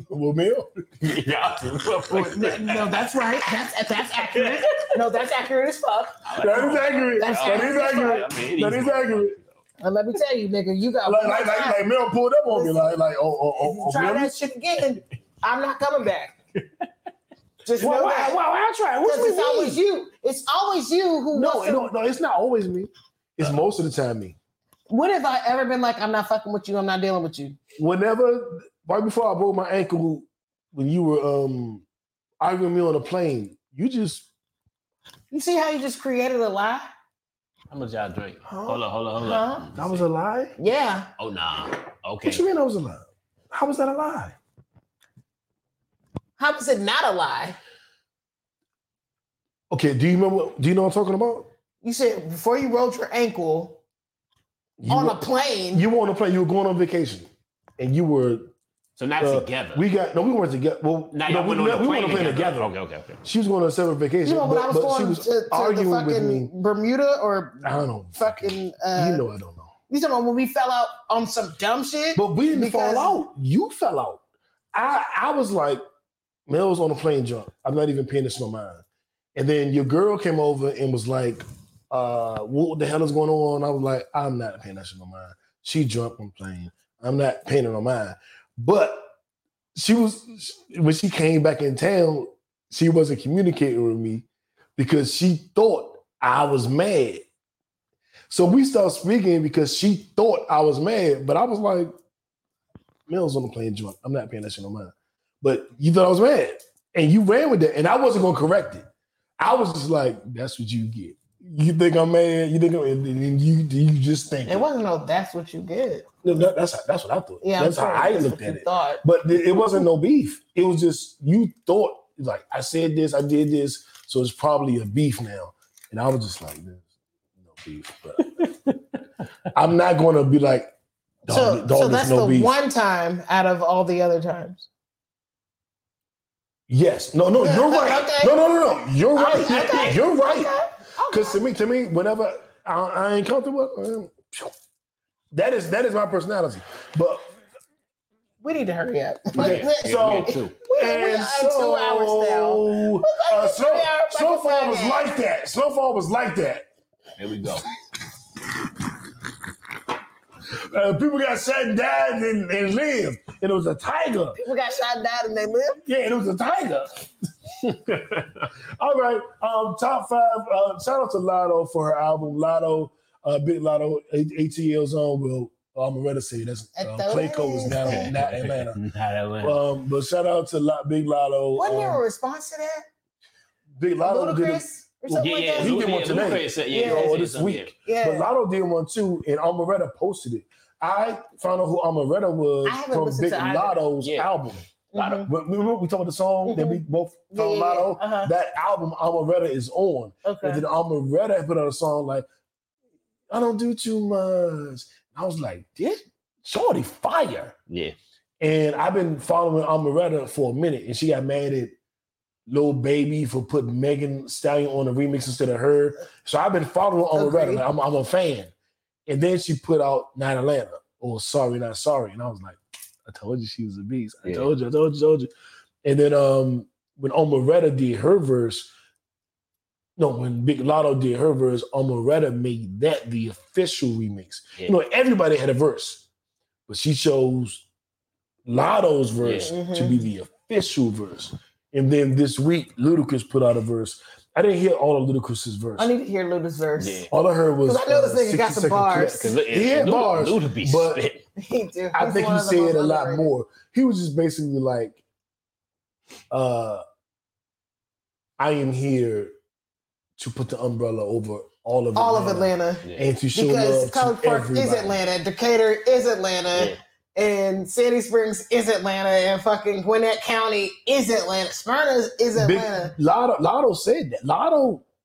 Well, Mel, yeah, no, that's right. That's that's accurate. No, that's accurate as fuck. that is accurate. That's- that is accurate. That is accurate. And let me tell you, nigga, you got Like, one like, more like, time. like Mel pulled up on me, like, like, oh, oh, If oh, you oh try really? that shit again, I'm not coming back. Just Why, know why, that. why, why I try? What's 'Cause it's always with me? you. It's always you who No, wants to- no, no, it's not always me. It's most of the time me. What have I ever been like? I'm not fucking with you. I'm not dealing with you. Whenever right before I broke my ankle, when you were um arguing with me on a plane, you just You see how you just created a lie? How much y'all drink? Huh? Hold on, hold on, hold on. Huh? that was a lie. Yeah. Oh nah. Okay. What you mean that was a lie? How was that a lie? How is it not a lie? Okay, do you remember? Do you know what I'm talking about? You said before you rolled your ankle You on were, a plane. you were on a plane. You were going on vacation, and you were So not uh, together. We got no. We weren't together. Well, now no, y'all we, went on we, the we plane went on a plane together. Okay, okay, okay. She was going on a separate vacation. You know, but, when I was but going she was to, to arguing the with me. fucking Bermuda or I don't know. fucking, uh, you know, I don't know. you talking about when we fell out on some dumb shit? But we didn't because- fall out. You fell out. I I was like, Mel was on a plane jump. I'm not even paying this no mind. And then your girl came over and was like, uh, what the hell is going on? I was like, I'm not paying that shit no mind. She jumped on plane. I'm not paying her no mind. But she was when she came back in town, she wasn't communicating with me because she thought I was mad. So we stopped speaking because she thought I was mad, but I was like, Mills on the plane joint. I'm not paying that shit no mind. But you thought I was mad. And you ran with that. And I wasn't gonna correct it. I was just like, that's what you get. You think I'm mad? You think I'm and then you you just think it wasn't no, that's what you get. No, that- that's how- that's what I thought. Yeah, I'm that's how sorry, I that's looked what at you it. Thought. But th- it wasn't no beef. It was just you thought like I said this, I did this, so it's probably a beef now. And I was just like, "There's no beef. But I'm not going to be like, dog, so, dog, so there's that's no the beef. one time out of all the other times. Yes. No. No. You're right. Okay. No. No. No. No. You're right. okay. You're right. Okay. Because to me, to me, whenever I, I ain't comfortable, um, phew. that is that is my personality. But We need to hurry up. Okay, We're- so- Yeah, too. we're, we're and on two hours now. so, like uh, a snow, three-hour snowfall fucking was podcast. like that. Snowfall was like that. There we go. Uh, people got shot and died and, and lived, and it was a tiger. We got shot and died and they lived. Yeah, and it was a tiger. All right. Um, top five. Uh, shout out to Lotto for her album Lotto. Uh, Big Lotto A- ATL Zone. Will I'm already say that's I um, thought Clayco is now it. not Atlanta. Not Atlanta. Um, but shout out to Lot Big Lotto. Wasn't there a Um, response to that? Big Lotto did it, Ludacris or something yeah, like yeah, that? He Lupe- did one yeah, today. Lupe said- Yeah, yeah, or yeah, this week. but Yeah. Lotto did one too, and Amaretta posted it. I found out who Amaretta was I haven't from Big listened to either. Lotto's Yeah. album. Mhm. When- Remember we talked about the song that we both Mm-hmm. Yeah, found yeah, yeah. Lotto? Uh-huh. That album Amaretta is on. Okay. And then Amaretta put out a song like, I don't do too much. I was like, this shorty fire. Yeah. And I've been following Amaretta for a minute, and she got mad at Lil Baby for putting Megan Stallion on a remix instead of her. So I've been following Amaretta. Agreed. Like, I'm, I'm a fan. And then she put out Not Atlanta or Sorry Not Sorry, and I was like, I told you she was a beast. I Yeah. told you. I told you. Told you. And then um, when Amaretta did her verse, no, when Big Lotto did her verse, Amaretta made that the official remix. Yeah. You know, everybody had a verse, but she chose Lotto's verse Yeah. to be the official verse. And then this week, Ludacris put out a verse. I didn't hear all of Ludacris's verse. I need to hear Ludacris verse. Yeah. all I heard was. Because I know this uh, nigga 60 got some second bars. clips. Cause look, He had Luda- bars, Luda be but- spit. He do. I He's think one he of the said most a lot underrated. more. He was just basically like, uh, I am here to put the umbrella over all of All of Atlanta. Yeah. and to show Because love College to Park everybody. is Atlanta, Decatur is Atlanta, and Sandy Springs is Atlanta, and fucking Gwinnett County is Atlanta, Smyrna is Big- Atlanta. Lotto, Lotto said that. Lotto,